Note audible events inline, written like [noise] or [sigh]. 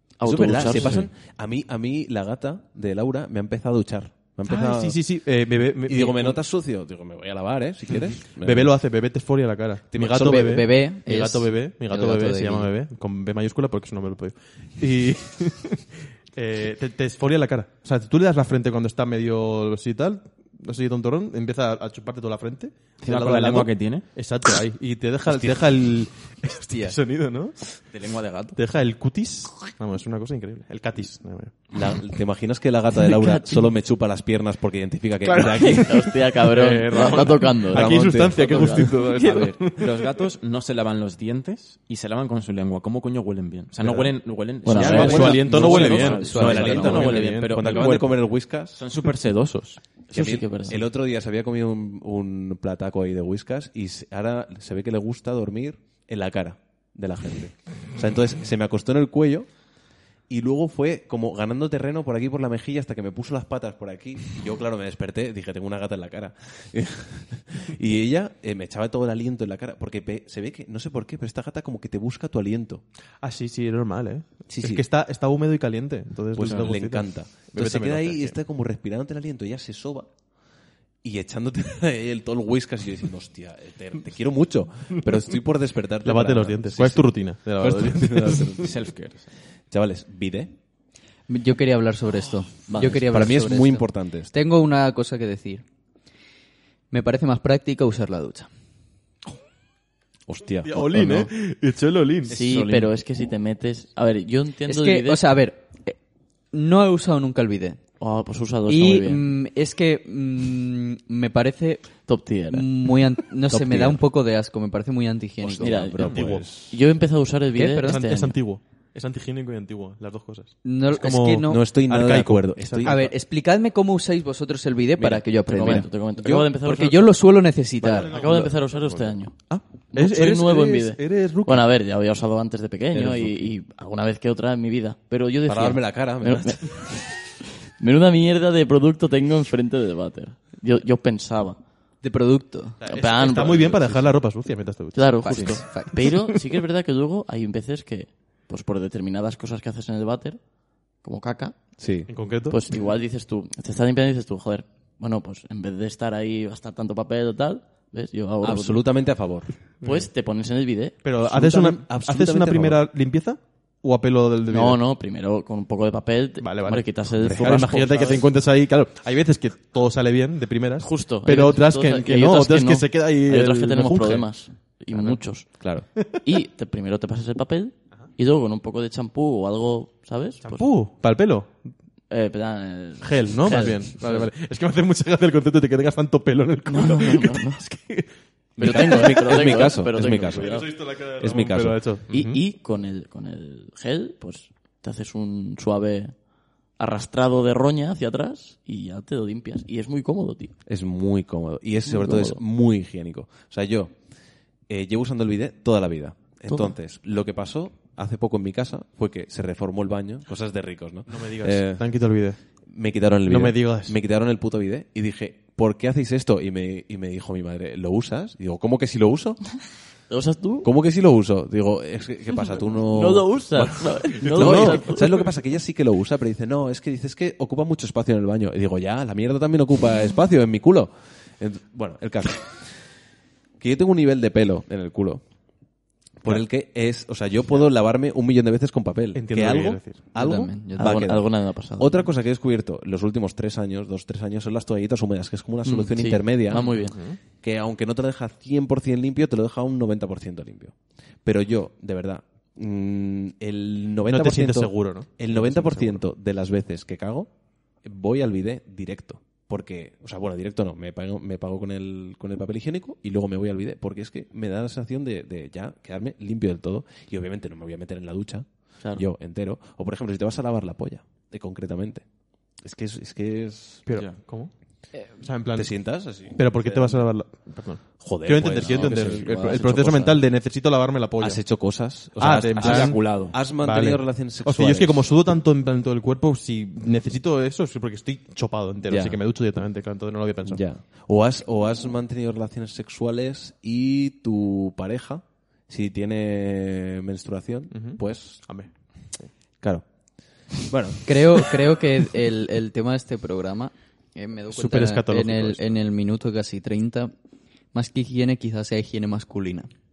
Eso es verdad, se Autoducharse. pasan. A mí, a mí, la gata de Laura me ha empezado a duchar. Me ha empezado... Ah, sí, sí, sí. Eh, bebé, me, Y digo, ¿me notas sucio? Digo, me voy a lavar, ¿eh? Si quieres. [laughs] Bebé lo hace, bebé te esforia la cara. Mi gato Solo be- bebé. bebé mi es gato bebé. Mi el gato gato bebé de se llama Billy. bebé. Con B mayúscula porque su nombre lo puedo. Y. [laughs] eh, te, te esforia la cara. O sea, tú le das la frente cuando está medio así y tal. Así de un torrón, empieza a chuparte toda la frente. Encima Al lado con la del lengua gato. que tiene. Exacto, ahí. Y te deja, te deja el. [laughs] este Hostia. sonido, ¿no? De lengua de gato. Te deja el cutis. Vamos, es una cosa increíble. El catis. No, no. La- ¿Te imaginas que la gata de Laura solo me chupa las piernas porque identifica que de aquí? Hostia, [laughs] cabrón. Eh, Ramón. está tocando. Aquí hay Ramón, sustancia, tío, qué Ramón. gustito. [laughs] A ver, los gatos no se lavan los dientes y se lavan con su lengua. ¿Cómo coño huelen bien? O sea, no huelen... no huelen Bueno, sí, a no ver, huelen- su aliento no huele bien. Su aliento no huele bien, pero Cuando el acaban de cuerpo. comer el whiskas, son súper sedosos. que a Eso sí mí que es verdad. el otro día se había comido un, un plataco ahí de whiskas y se- ahora se ve que le gusta dormir en la cara de la gente. O sea, entonces se me acostó en el cuello y luego fue como ganando terreno por aquí por la mejilla hasta que me puso las patas por aquí. Y yo, claro, me desperté, dije, tengo una gata en la cara. [laughs] y ella eh, me echaba todo el aliento en la cara porque pe- se ve que, no sé por qué, pero esta gata como que te busca tu aliento. Ah, sí, sí, es normal, ¿eh? Sí, es sí. que está, está húmedo y caliente. Entonces Pues da le gustito. encanta. Bebé Entonces se también queda lo hace, ahí y este sí. está como respirándote el aliento. Ella se soba y echándote [laughs] el, todo el whiskas y yo diciendo, hostia, te, te quiero mucho, pero estoy por despertarte. Lávate para- los dientes. Sí, ¿Cuál es sí. Pues tu rutina? [laughs] de lavado ¿Cuál de es tu dientes? rutina? Self-care. Chavales, vide. Yo quería hablar sobre esto. Yo quería hablar Para mí es sobre muy esto. importante esto. Tengo una cosa que decir. Me parece más práctica usar la ducha. Hostia. Hostia, Olin, ¿O no? ¿eh? Echó el Olin. Sí, solín. pero es que si te metes... A ver, yo entiendo Es el que, bidet. o sea, a ver, eh, no he usado nunca el bidet. Oh, pues usa dos, y está muy bien. mm, es que mm, me parece Top tier. eh. muy... an- No Top sé, me da tier. un poco de asco, me parece muy antihigiénico. Mira, Pero antiguo. pues, yo he empezado a usar el bidet Perdón, Es este an- es año. antiguo. Es antihigiénico y antiguo, las dos cosas. No, es, como- que no... No estoy nada de Arcaico. acuerdo. Estoy- A ver, explicadme cómo usáis vosotros el bidet Mira, para que yo te aprenda. comento, te comento. Yo- Acabo de empezar a porque usar- yo lo suelo necesitar. Acabo de empezar a usarlo este año. Ah, Eres- soy eres- nuevo en eres- vida. Eres rookie. Bueno, a ver, ya había usado antes de pequeño y, Eres y alguna vez que otra en mi vida. Pero yo decía... Para darme la cara, me Men- [laughs] das. men- Menuda mierda de producto tengo enfrente de váter. Yo, yo pensaba. De producto. En plan, Está muy bien para dejar la ropa sucia mientras te duchas. Claro, Facts, justo. facts. [laughs] Pero sí que es verdad que luego hay veces que, pues por determinadas cosas que haces en el váter, como caca, Sí. En concreto. pues igual dices tú, te estás limpiando y dices tú, joder, bueno, pues en vez de estar ahí, gastar tanto papel o tal, ¿ves? Yo ahora... Absolutamente a favor. Pues te pones en el bidet. Pero ¿haces una, absolutamente- ¿haces una absolutamente primera limpieza o apelo del debido? No, no, primero con un poco de papel, te- Vale, vale. hombre, quitas el Claro, forrasco, imagínate que ¿sabes? te encuentras ahí, claro, hay veces que todo sale bien de primeras, Justo. hay pero veces otras todo que, sale- que hay no, otras otras que, no. se queda ahí. Hay otras que el tenemos mejunje. problemas. Y muchos. Claro. Y te- primero te pasas el papel y luego con un poco de champú o algo, ¿sabes? Pues, Uh, para el pelo, eh, perdón, el- gel, ¿no? Más Gel. bien. Vale, vale. Es que me hace mucha gracia el concepto de que tengas tanto pelo en el culo. No, no, no, no, no. [laughs] Pero tengo, Es mi- pero es tengo, mi caso, pero es tengo, mi caso. cuidado. Es mi caso. Pero, hecho, Y, y con, el, con el gel, pues te haces un suave arrastrado de roña hacia atrás y ya te lo limpias. Y es muy cómodo, tío. Es muy cómodo. Y es, Muy sobre todo es cómodo. muy higiénico. O sea, yo eh, llevo usando el bidet toda la vida. Entonces, lo que pasó hace poco en mi casa fue que se reformó el baño. Cosas de ricos, ¿no? No me digas. Eh, Te han quitado el vídeo. me quitaron el No bidet. me digas. Me quitaron el puto bidet y dije, ¿por qué hacéis esto? Y me, y me dijo mi madre, ¿lo usas? Y digo, ¿cómo que si lo uso? ¿Lo usas tú? ¿Cómo que si lo uso? Digo, es que, ¿qué pasa? Tú no... No lo usas. [laughs] No, no No, lo no. usas tú. ¿Sabes lo que pasa? Que ella sí que lo usa, pero dice, no, es que dices que ocupa mucho espacio en el baño. Y digo, ya, la mierda también ocupa espacio en mi culo. Ent- bueno, el caso. Que yo tengo un nivel de pelo en el culo. Por el que es, o sea, yo puedo lavarme un millón de veces con papel. que Entiendo lo que algo, quieres decir. algo Yo también, yo va a Algo- quedar. alguna me ha pasado. Otra cosa que he descubierto los últimos tres años, dos, tres años, son las toallitas húmedas, que es Mm, como una solución Mm, Sí, intermedia. Va muy bien. Que aunque no te lo deja 100% limpio, te lo deja un 90% limpio. Pero yo, de verdad, mm, el 90%. No te sientes seguro, ¿no? El 90% de las veces que cago, voy al bidet directo. Porque, o sea, bueno, directo no, me pago, me pago con, el, con el papel higiénico y luego me voy al bidet. Porque es que me da la sensación de, de ya quedarme limpio del todo. Y obviamente no me voy a meter en la ducha, Claro. yo entero. O por ejemplo, si te vas a lavar la polla, eh, concretamente. Es que es. es que es... Pero, ¿cómo? o sea, en plan, ¿Te sientas así? Eh, pero ¿por qué te vas a lavar la... Perdón. Joder, Quiero entender, Eh, pues, quiero no, entender. que sí, El- igual el, has hecho proceso cosas. mental de necesito lavarme la Ah, polla. Has hecho cosas. O Ah, sea, has, de en has plan- eyaculado. Has mantenido Vale. relaciones O sexuales. sea, yo es que como sudo tanto en plan todo el cuerpo, si necesito eso es porque estoy chopado entero, Ya. así que me ducho directamente, claro, entonces no lo había pensado. Ya. O has, o has mantenido relaciones sexuales y tu pareja, si tiene menstruación, pues. Hombre. Claro. Bueno, Creo, creo que el, el tema de este programa, eh, me doy cuenta Súper en- escatológico en el, esto. en el minuto casi 30, más que higiene, quizás sea higiene masculina.